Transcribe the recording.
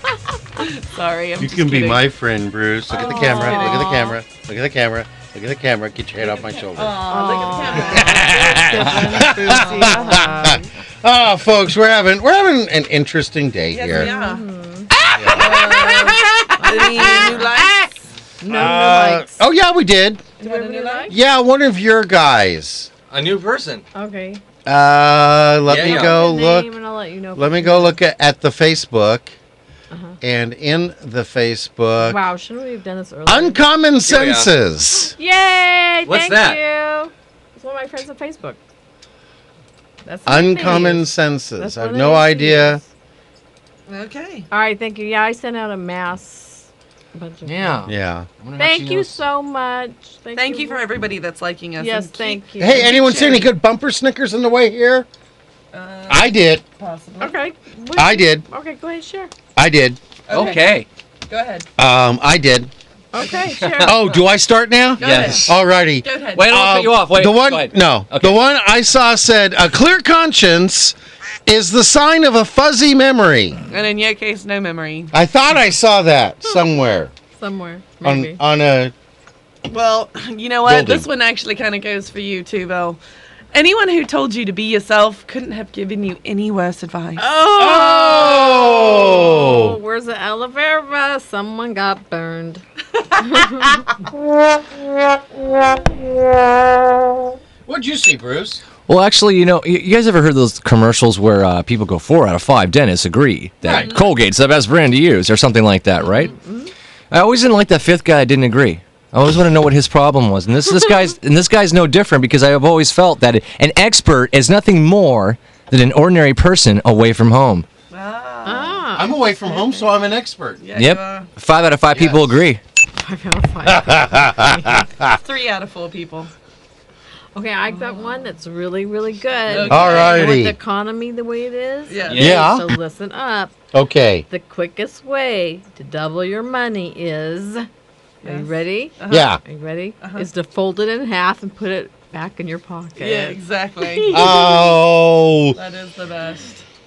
Sorry, I'm You just can be kidding. my friend, Bruce. Look at Oh, the camera. Look at the camera. Look at the camera. Look at the camera. Get your head off my shoulder. Oh. Aw, look at the camera. Uh, Oh, folks, we're having we're having an interesting day Yes, here. we are. Uh, any new lights? no, Uh, oh yeah, we did. no likes. Yeah, one of your guys. A new person. Okay. Uh, let me Yeah. go Name, look. and I'll let you know. Let me go look at, at the Facebook, Uh-huh. and in the Facebook, Wow, shouldn't we have done this earlier? uncommon Here we are. senses. Yay! What's thank you. It's one of my friends on Facebook. That's the name they Uncommon use. That's senses. I have one of no the names they idea. use. Okay. All right, thank you. Yeah, I sent out a mass. Bunch of Yeah. Yeah. I wonder how she Thank you knows. so much. Thank, Thank you for everybody that's liking us. Yes, and keep- thank you. Hey, anyone see any good bumper Snickers on the way here? Uh, I did. possibly. Okay. what- I did. Okay, go ahead, share. I did. Okay. Go ahead. Um, I did. Okay, share. Oh, do I start now? Go ahead. Yes. Alrighty. Go ahead. Wait, I don't want to Um, cut you off. Wait. the one, go ahead. no, Okay. the one I saw said a clear conscience is the sign of a fuzzy memory. And in your case, no memory. I thought I saw that somewhere Somewhere, on Hmm. maybe. on a. Well, you know what? Building. This one actually kind of goes for you too, Bill. Anyone who told you to be yourself couldn't have given you any worse advice. Oh, Oh, where's the aloe vera? Someone got burned. what'd you see, Bruce? Well, actually, you know, you you guys ever heard those commercials where uh, people go four out of five dentists agree that Right. Colgate's the best brand to use or something like that, right? Mm-hmm. I always didn't like that fifth guy didn't agree. I always want to know what his problem was, and this this guy's and this guy's no different because I have always felt that an expert is nothing more than an ordinary person away from home. Ah, I'm away from home, so I'm an expert. Yeah, yep, you are. five out of five people Yes. agree. five out of five. Three out of four people. Okay, I got one that's really, really good. Okay. And With the Alrighty. economy the way it is. Yeah. Yeah. So listen up. Okay. The quickest way to double your money is. Are you Yes. Uh-huh. ready? Yeah. Are you ready? Is to fold it in half and put it back in your pocket. Yeah, exactly. Uh, Oh. that is the best.